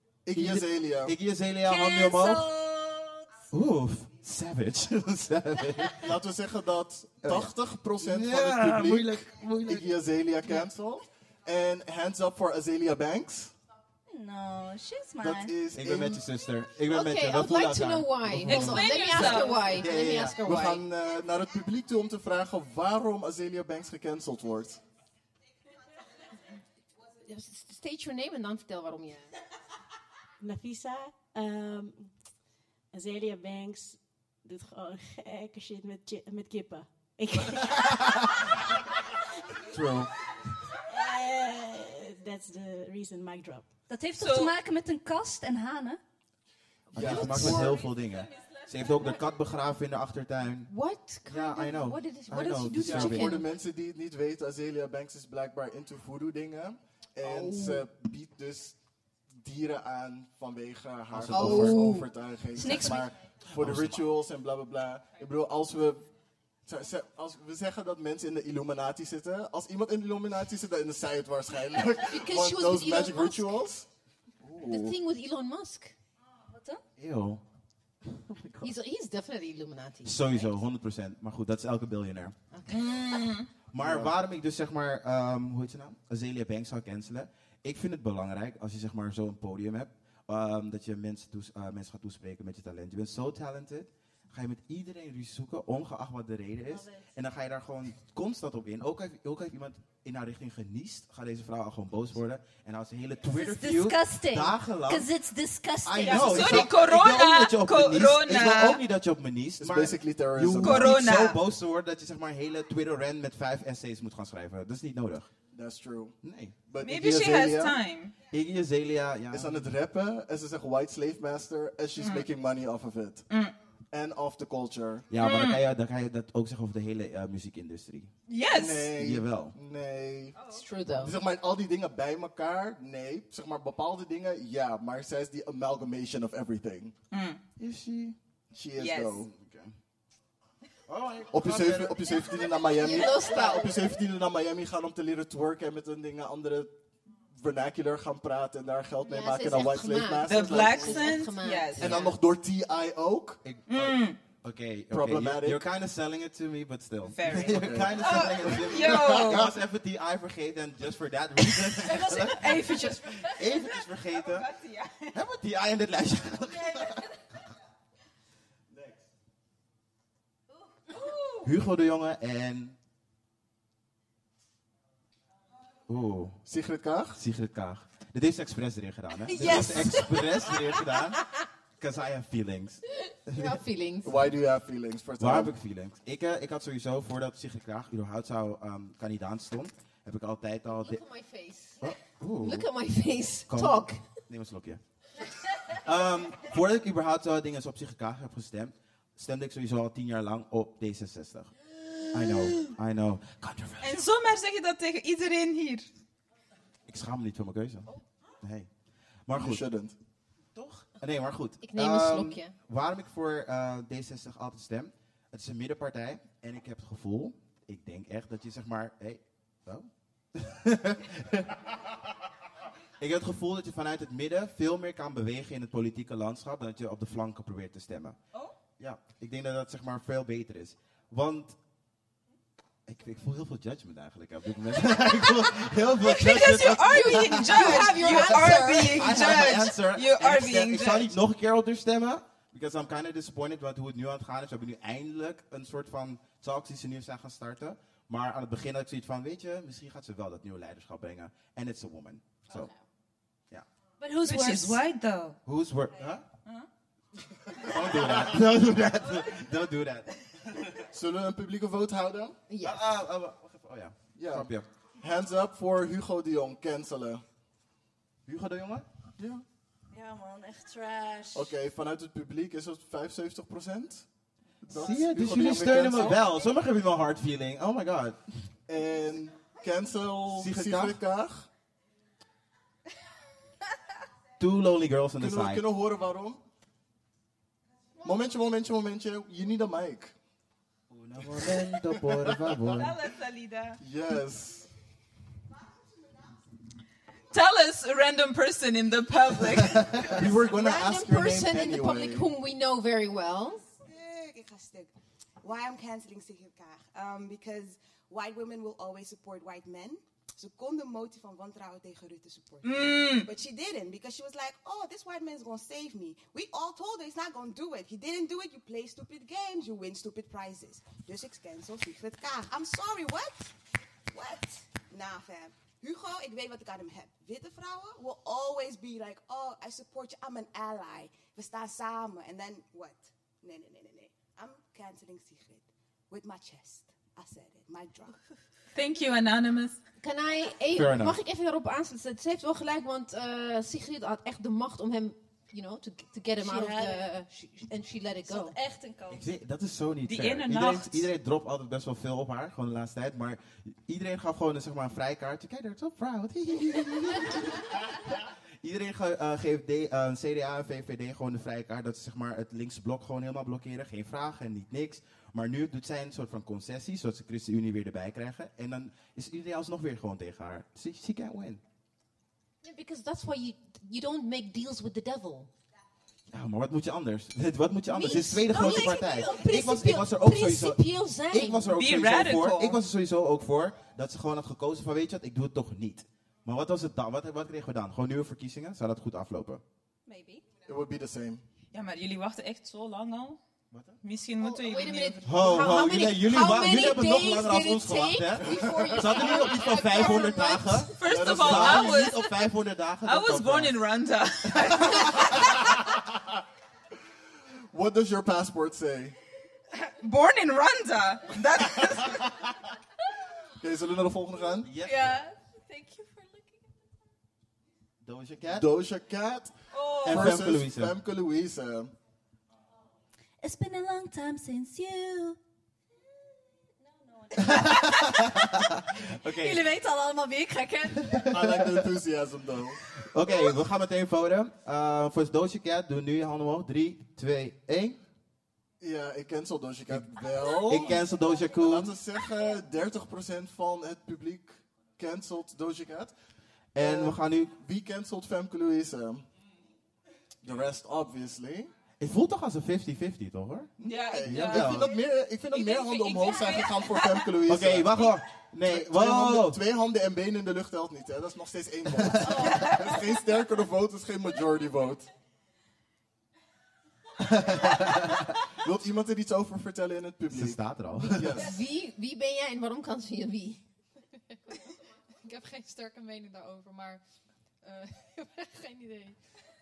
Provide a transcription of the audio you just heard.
Iggy Azalea. Iggy Azalea, handen omhoog. Cancelled. Oeh, savage. savage. Laten we zeggen dat 80% van het Ja, publiek moeilijk, moeilijk. Iggy Azalea cancelt. En hands up for Azalea Banks. No, she's mine. Dat is Ik ben een- met je zuster. Ik ben met je. Okay, I We would voelen like to elkaar. know why. We Hold on. voelen Explain Let me ask her yourself. why. Ja, Let ja, me ja. ask her We why. gaan eh, naar het publiek toe om te vragen waarom Azalea Banks gecanceld wordt. State your name en dan vertel waarom je. Nafisa, ehm, Azalea Banks doet gewoon gekke shit met, chi- met kippen. Ik, True. Eh, that's the reason mic drop. Dat heeft Zo. toch te maken met een kast en hanen? Het heeft gemaakt met heel veel dingen. Ze heeft ook de kat begraven in de achtertuin. What kind Ja, of, I know. What did, it, I what did know, she do this to is Ja, voor de chicken? mensen die het niet weten, Azalea Banks is blijkbaar into voodoo dingen. En Oh. ze biedt dus dieren aan vanwege haar een over- offer. overtuiging. Is Zeg niks maar voor de rituals en bla bla bla. Ik bedoel, als we, ze- ze- als we zeggen dat mensen in de Illuminati zitten. Als iemand in de Illuminati zit, dan is zij het waarschijnlijk. Because Want she was those with Elon magic Musk. rituals. The thing with Elon Musk. Wat dan? Eeuw. He's, he's definitely Illuminati. Sowieso, 100%. Maar goed, dat is elke biljonair. Maar waarom ik dus zeg maar, ehm, hoe heet je naam? Azealia Banks zou cancelen. Ik vind het belangrijk als je zeg maar zo'n podium hebt, ehm, dat je mensen, toes- eh, mensen gaat toespreken met je talent. Je bent zo talented, ga je met iedereen ruzie zoeken, ongeacht wat de reden is. En dan ga je daar gewoon constant op in. Ook heeft, ook heeft iemand in haar richting geniest, gaat deze vrouw al gewoon boos worden. En als een hele Twitter It's view disgusting. dagenlang. Because it's I disgusting. Ja, know, ik sorry, wil- ik wil ook corona, niet dat je op me niest. corona. Ik wil ook niet dat je op me niest. is maar- basically je terrorism. hoeft Corona. niet zo boos te worden dat je zeg maar een hele Twitter rant met vijf essays moet gaan schrijven. Dat is niet nodig. That's true. Nee. But Maybe Iggy she has Azalea time. Iggy Azalea, ja. is aan het rappen en ze zegt white slave master en Mm. she's making money off of it. And off the culture. Ja, maar dan Mm. kan, je, dan kan je dat ook zeggen over de hele eh, muziekindustrie. Yes. Nee. Jawel. Nee. It's true though. Zeg maar al die dingen bij elkaar, nee. Zeg maar bepaalde dingen, ja. Maar zij is die amalgamation of everything. Mm. Is she? She is Yes. though. Oh, Op je, zeven, op je 17e naar Miami. Heel snel. Ja, op je 17e naar Miami gaan om te leren twerken en met een dingen andere vernacular gaan praten en daar geld mee Ja, ze maken is dan echt white slave gemaakt. The masters. black Ze is echt scent. gemaakt. Yes. En dan nog door T.I. ook. oh, Mm. Oké, oké. Problematic. You're, you're kind of selling it to me, but still. Very. Oh, you're kind of selling it to me. yo. Ik was even die I vergeten en just for that reason. Eventjes. Eventjes vergeten. Hebben we die I in dit lijstje gehad? Hugo de Jonge en... Oeh, Sigrid Kaag. Oh, Sigrid Kaag. Dit heeft ze expres erin gedaan, hè? Dit Yes. heeft ze expres erin gedaan. Because I have feelings. Ja, feelings. Why do you have feelings? Vertel. Waar heb ik feelings? Ik, eh, ik had sowieso, voordat Sigrid Kaag überhaupt zou ehm kandidaat stond, heb ik altijd al... Look de- at my face. Oh, oeh. Look at my face. Kom. Talk. Neem een slokje. Ehm, voordat ik überhaupt zo dingen op zich graag heb gestemd, stemde ik sowieso al tien jaar lang op D66. I know, I know. Controversial. En zomaar zeg je dat tegen iedereen hier. Ik schaam me niet voor mijn keuze. Nee. Maar You goed. shouldn't. Toch? Nee, maar goed. Ik neem een Ehm, slokje. Waarom ik voor eh, D66 altijd stem? Het is een middenpartij en ik heb het gevoel, ik denk echt dat je zeg maar, hey, oh. ik heb het gevoel dat je vanuit het midden veel meer kan bewegen in het politieke landschap dan dat je op de flanken probeert te stemmen. Oh? Ja, ik denk dat dat zeg maar veel beter is. Want ik, ik voel heel veel judgment eigenlijk op dit moment. ik voel heel veel Because judgment. you are being judged. You, are being I have my judged. answer. You En are ik, stem- being ik zou niet judged. nog een keer op haar stemmen. Because I'm kind of disappointed wat hoe het nu aan het gaan is. We hebben nu eindelijk een soort van talks die ze nu zijn gaan starten. Maar aan het begin had ik zoiets van, weet je, misschien gaat ze wel dat nieuwe leiderschap brengen. En it's a woman. So, But who's Which worse? is white though. who's work? Huh? Don't do that. Don't do that. Don't do that. Zullen we een publieke vote houden? Ja. Ah, ah, wacht even. Oh ja. Ja. Grapje. Hands up voor Hugo de Jong. Cancelen. Hugo de Jonge? Ja. Ja man, echt trash. Oh. Oké, vanuit het publiek is dat 75%. Dat Zie je? Hugo de Dus Jong jullie weer steunen me cancelt. wel. Sommigen hebben wel hard feeling. Oh my god. En cancel Sigrid Sigrid Kaag. Two lonely girls on the Kunnen we side. kunnen we horen waarom? Momentje, momentje, momentje. You need a mic. Un momento, por favor. Tell us, Alida. Yes. Tell us, a random person in the public. We were gonna Random ask your name person in the anyway. public whom we know very well. Stuk, ik ga stuk. eh, Why I'm canceling Sigrid Kaag? Um, because white women will always support white men. Ze kon de motie van wantrouwen tegen Rutte supporten. But she didn't, because she was like, oh, this white man is going to save me. We all told her he's not going to do it. He didn't do it. You play stupid games. You win stupid prizes. Dus ik cancel Sigrid Kaag. I'm sorry, what? What? Nah, fam. Hugo, ik weet wat ik aan hem heb. Witte vrouwen will always be like, oh, I support you. I'm an ally. We staan samen. And then what? Nee, nee, nee, nee, nee. I'm canceling Sigrid. With my chest. I said it. My drop. Thank you, Anonymous. Kan hij Fair even, enough. eh, mag ik even daarop aansluiten? Ze heeft wel gelijk, want eh, Sigrid had echt de macht om hem, you know, to, to get him She out of had the... And she let it Ze had go. echt een Ik kans. zie- dat is zo niet Die fair. ene iedereen, nacht. iedereen dropt altijd best wel veel op haar, gewoon de laatste tijd. Maar iedereen gaf gewoon een, zeg maar, een vrijkaartje. Kijk, daar is zo proud. iedereen ge- eh, geeft D, eh, CDA en VVD gewoon de vrijkaart. Dat ze zeg maar, het linkse blok gewoon helemaal blokkeren. Geen vragen en niet niks. Maar nu doet zij een soort van concessie, zodat ze ChristenUnie weer erbij krijgen. En dan is iedereen alsnog weer gewoon tegen haar. She, she can't win. Yeah, because that's why you, you don't make deals with the devil. Ja, Nou, maar wat moet je anders? Wat moet je anders? Dit is de tweede Nou, grote nee, partij. principieel- Ik was, ik was er ook sowieso. Principieel zijn. Ik was er ook Be sowieso radical. voor. Ik was er sowieso ook voor dat ze gewoon had gekozen van weet je wat, ik doe het toch niet. Maar wat was het dan? Wat, wat kregen we dan? Gewoon nieuwe verkiezingen? Zou dat goed aflopen? Maybe. It would be the same. Ja, maar jullie wachten echt zo lang al. Wat dan? Misschien moeten Oh, wait a jullie niet minute. over- Ho, ho, How- how jullie, many- jullie, how wa- many jullie hebben nog days langer als did ons it take gewacht, hè? before you Ze hadden niet op iets van had a 500 government? dagen. First Dat of is all, waar. I was, Niet op 500 dagen. I was born in Rwanda. What does your passport say? born in Rwanda. Dat is... Oké, zullen we naar de volgende gaan? Yes. Ja, thank you for looking. Doja Cat. Doja Cat Oh. En versus Femke Louise. Femke Louise. It's been a long time since you. Oké. Jullie weten al allemaal wie ik ga kennen. I like the enthusiasm though. Oké, we gaan meteen voten. Eh, voor Doja Cat doen we nu je handen omhoog. 3, 2, 1. Ja, ik cancel Doja Cat wel. Ik cancel Doja Cool. Laten we zeggen, 30% van het publiek cancelt Doja Cat. En we gaan nu... Wie cancelt Femke Louise? The rest, obviously. Het voelt toch als een 50-50, toch hoor? Ja, ik- Ja, ja. ik vind dat meer, ik vind dat Ik meer denk- handen ik- omhoog ik- zijn gegaan voor Femke Louise. Oké, wacht hoor. Nee, Twee handen, wow. twee handen en benen in de lucht telt niet, hè? Dat is nog steeds één vote. Oh. Dat is geen sterkere vote, dat is geen majority vote. Wilt iemand er iets over vertellen in het Ze publiek? staat er al. Yes. Wie, wie ben jij en waarom kan ze je wie? Ik heb geen sterke mening daarover, maar eh, ik heb echt geen idee.